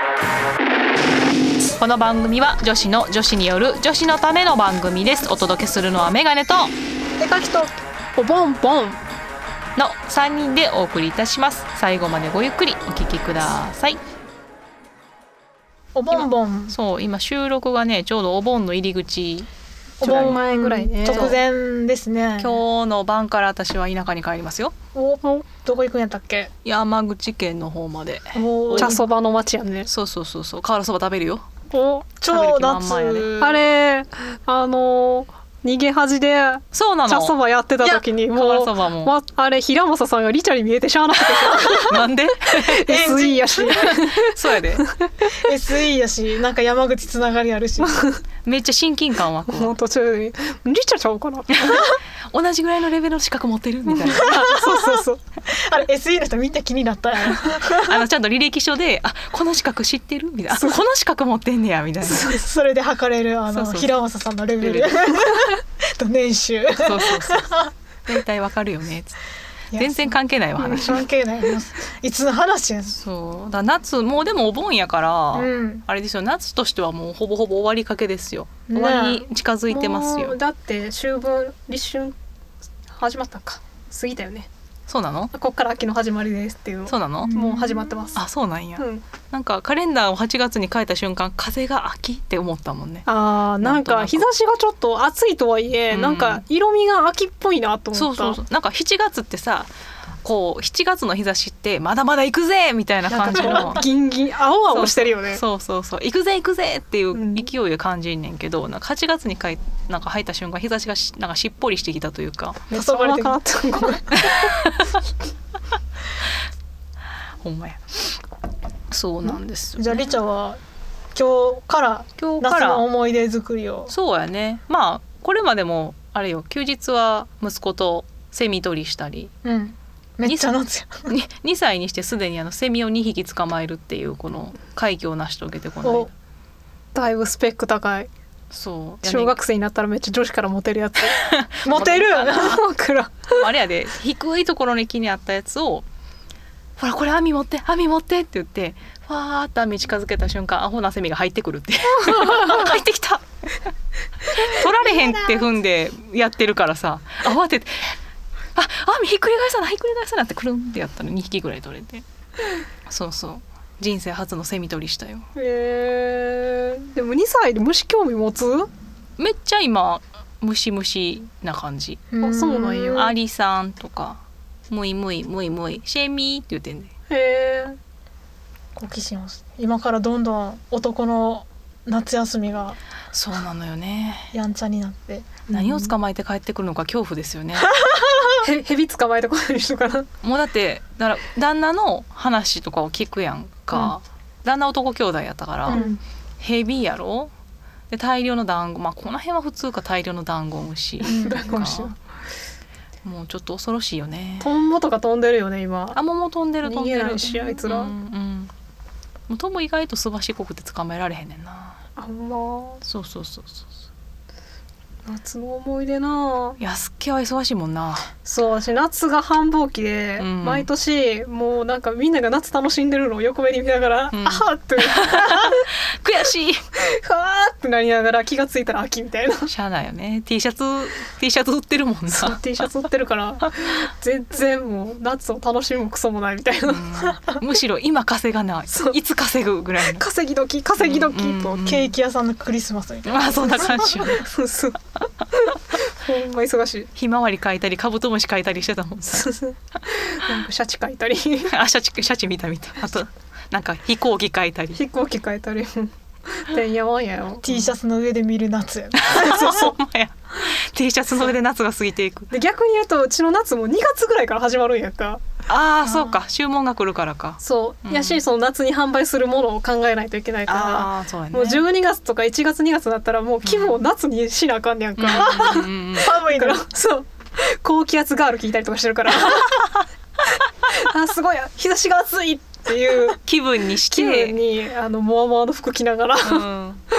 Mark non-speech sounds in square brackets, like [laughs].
この番組は女子の女子による女子のための番組ですお届けするのはメガネと手書きとポボンポンの3人でお送りいたします最後までごゆっくりお聞きくださいおぼんぼんそう今収録がねちょうどお盆の入り口お盆前ぐらいね直前ですね今日の晩から私は田舎に帰りますよおどこ行くんやったっけ山口県の方までお茶そばの町やね。そうそうそうそう瓦そば食べるよお超夏食べる気満々やあれあの逃げ恥でそうなの茶そばやってた時に瓦も、そうばも、ま、あれ平正さんがリチャに見えてしゃあなく [laughs] なんでて SE やし [laughs] そうやで [laughs] SE やしなんか山口つながりある [laughs] しめっちゃ親近感湧く [laughs] もわう途中に「リチャちゃう [laughs] かな」同じぐらいのレベルの資格持ってるみたい [laughs] なそうそうそうあれ SE の人みんな気にな [laughs] ったやんあのちゃんと履歴書で「あこの資格知ってる?」みたいなあ「この資格持ってんねや」みたいなそうそれで測れるあそうのそう平正さんのレベレル [laughs] と年収そうそう大体わかるよねつって全然関係ないわ話関係ないもういつの話やんそうだ夏もうでもお盆やから、うんあれですよ夏としてはもうほぼほぼ終わりかけですよね終わりに近づいてますもようだって秋分立春始まったんか過ぎたよねそうなのこっから秋の始まりですっていうそうなの、んもう始まってますあそうなんや、うんなんかカレンダーを8月に変えた瞬間風が秋って思ったもんねあーなんなんとなかく日差しがちょっと暑いとはいえ、うんなんか色味が秋っぽいなとそ思ったうそうそうなんか7月ってさこう7月の日差しってまだまだ行くぜみたいな感じのギンギン青々してるよねそうそうそう行くぜ行くぜっていううん勢いを感じんねんけど、なんか8月にかいなんか入った瞬間日差しがしなんかしっぽりしてきたというかめっちゃ甘かったごめんほんまやそうなんですよ、じゃあリチャは今日から今日か夏らの思い出作りをそうやねまあこれまでもあれよ休日は息子とセミ捕りしたりうんめっちゃ夏やに2歳にしてすでにあのセミを2匹捕まえるっていうこの快挙を成し遂げてこないおだいぶスペック高いそうやね小学生になったらめっちゃ女子からモテる [laughs] やつモテる僕らあれやで低いところに木にあったやつを「ほらこれ網持って網持って」って言ってファーッと網近づけた瞬間アホなセミが入ってくるって入ってきた取られへんって踏んでやってるからさ慌てて「あ網ひっくり返さなひっくり返さな」ってくるんってやったの2匹ぐらい取れてそうそう人生初のセミ取りしたよえー、でも2歳で虫興味持つめっちゃ今ムシムシな感じあそうなんやアリさんとか「むいむいむいむいシェミー」って言ってんねえー、好奇心を今からどんどん男の夏休みがそうなのよねやんちゃになって何を捕まえて帰ってくるのか恐怖ですよね [laughs] へ蛇捕まえてこない人かなもうだってだから旦那の話とかを聞くやんか、旦那男兄弟やったから、うんヘビーやろで大量のダンゴまあこの辺は普通か大量のダンゴムシダンゴムシとかもうちょっと恐ろしいよねトンボとか飛んでるよね今あもうもう飛んでる飛んで逃げなるいしあいつらうんうんもうトム意外とすばしこくて捕まえられへんねんなあんまそうそうそうそうそう夏の思い出なあ安っけは忙しいもんなそう私夏が繁忙期で、うん毎年もうなんかみんなが夏楽しんでるのを横目に見ながら、うんあはっては悔しいーってなりながら気がついたら秋みたいな [laughs] しゃあないよね T シャツ T シャツ売ってるもんそうな T シャツ売ってるから全然もう夏を楽しむクソもないみたいなうんむしろ今稼がないそういつ稼ぐぐらいの稼ぎ時稼ぎ時うんと、うんケーキ屋さんのクリスマスみたいなまあそんな感じよねそうそうほんま忙しいひまわり描いたりカブトムシ描いたりしてたもんそうそうなんかシャチ書いたり飛あシャチシャチ見た見たあとなんか飛行機描い [laughs] たり行機書いたりてんやわんやよ T シャツの上で見る夏やねほんまや T シャツの上で夏が過ぎていくで逆に言うとうちの夏も2月ぐらいから始まるんやんかああそうか注文が来るからかそう、うんやしその夏に販売するものを考えないといけないかああそうやらねもう12月とか1月2月だったらもう気分を夏にしなあかんねやんか、うんうんうん寒いだのかにら [laughs] そう高気圧ガール聞いたりとかして [laughs] るからあすごい日差しが暑いっていう気分にし気分てにあのモワモワの服着ながらうん